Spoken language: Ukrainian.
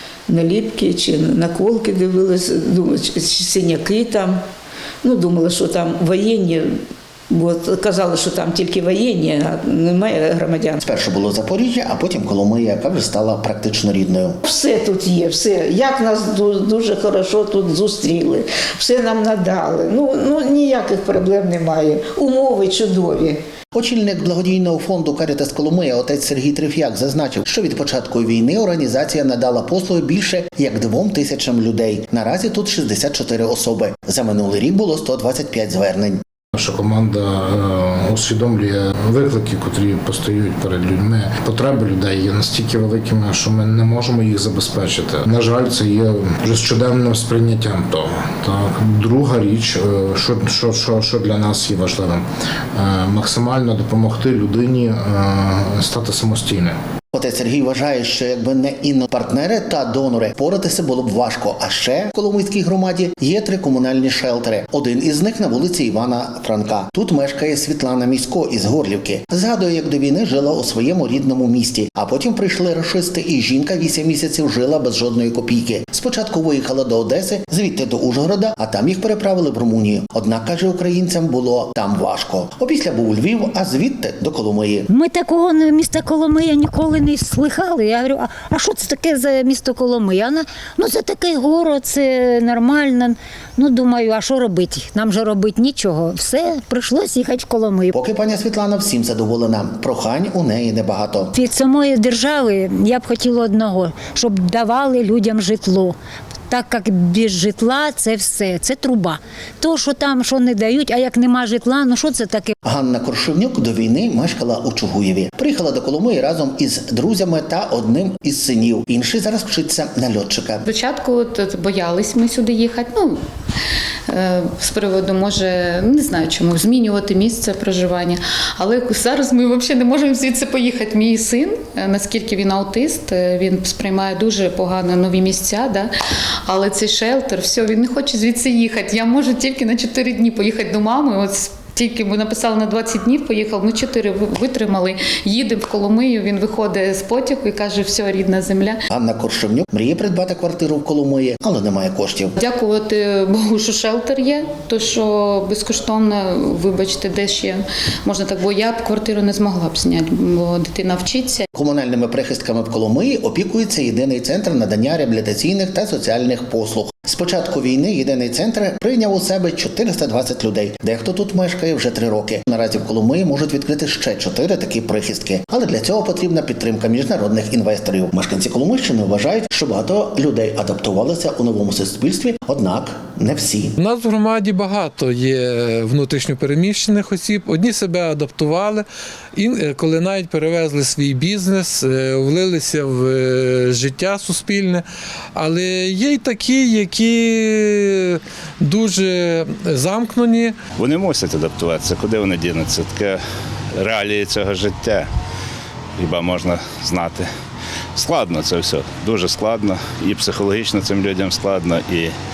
наліпки чи наколки дивились, думали, чи синяки там. Ну, думали, що там воєнні, бо казали, що там тільки воєнні, а немає громадян. Спершу було Запоріжжя, а потім Коломия, яка вже стала практично рідною. Все тут є, все. Як нас дуже хорошо тут зустріли, все нам надали. Ну, ну ніяких проблем немає. Умови чудові. Очільник благодійного фонду Карітас Коломия отець Сергій Триф'як зазначив, що від початку війни організація надала послуги більше як двом тисячам людей. Наразі тут 64 особи. За минулий рік було 125 звернень. Наша команда е, усвідомлює виклики, котрі постають перед людьми. Потреби людей є настільки великими, що ми не можемо їх забезпечити. На жаль, це є вже щоденним сприйняттям того. Так, друга річ, е, що, що, що, що для нас є важливим, е, максимально допомогти людині стати самостійною. Отець Сергій вважає, що якби не інопартнери та донори, поратися було б важко. А ще в Коломийській громаді є три комунальні шелтери. Один із них на вулиці Івана Франка. Тут мешкає Світлана Місько із Горлівки. Згадує, як до війни жила у своєму рідному місті. А потім прийшли рашисти, і жінка вісім місяців жила без жодної копійки. Спочатку виїхала до Одеси, звідти до Ужгорода, а там їх переправили в Румунію. Однак каже, українцям було там важко. Опісля був Львів, а звідти до Коломиї. Ми такого не- міста Коломия ніколи не слихали. Я говорю, а, а що це таке за місто Коломия? Вона, ну це такий город, це нормально. Ну думаю, а що робити? Нам же робити нічого. Все, прийшлось їхати в Коломию. Поки пані Світлана всім задоволена, прохань у неї небагато. Від самої держави я б хотіла одного, щоб давали людям житло. Так як без житла це все, це труба. То, що там що не дають, а як нема житла, ну що це таке? Ганна Коршевнюк до війни мешкала у Чугуєві. Приїхала до Коломиї разом із друзями та одним із синів. Інший зараз вчиться на льотчика. Спочатку от, боялись ми сюди їхати. Ну, з приводу, може, не знаю чому, змінювати місце проживання. Але зараз ми взагалі не можемо звідси поїхати. Мій син, е, наскільки він аутист, е, він сприймає дуже погано нові місця. Да? Але цей шелтер, все, він не хоче звідси їхати. Я можу тільки на 4 дні поїхати до мами. От тільки ми написали на 20 днів, поїхав, ну 4 витримали. Їдемо в Коломию, він виходить з потягу і каже, все, рідна земля. Анна Коршевнюк мріє придбати квартиру в Коломиї, але немає коштів. Дякувати Богу, що шелтер є, то що безкоштовно, вибачте, де ще можна так, бо я б квартиру не змогла б зняти, бо дитина вчиться. Комунальними прихистками в Коломиї опікується єдиний центр надання реабілітаційних та соціальних послуг. З початку війни єдиний центр прийняв у себе 420 людей. Дехто тут мешкає вже три роки. Наразі в Коломиї можуть відкрити ще чотири такі прихистки, але для цього потрібна підтримка міжнародних інвесторів. Мешканці Коломийщини вважають, що багато людей адаптувалися у новому суспільстві, однак не всі. У нас в громаді багато є внутрішньопереміщених осіб. Одні себе адаптували, і е, коли навіть перевезли свій бізнес, е, влилися в е, життя суспільне. Але є й такі, які дуже замкнені. Вони мусять адаптуватися, куди вони дінуться. Таке реалії цього життя. Хіба можна знати. Складно це все, дуже складно. І психологічно цим людям складно, і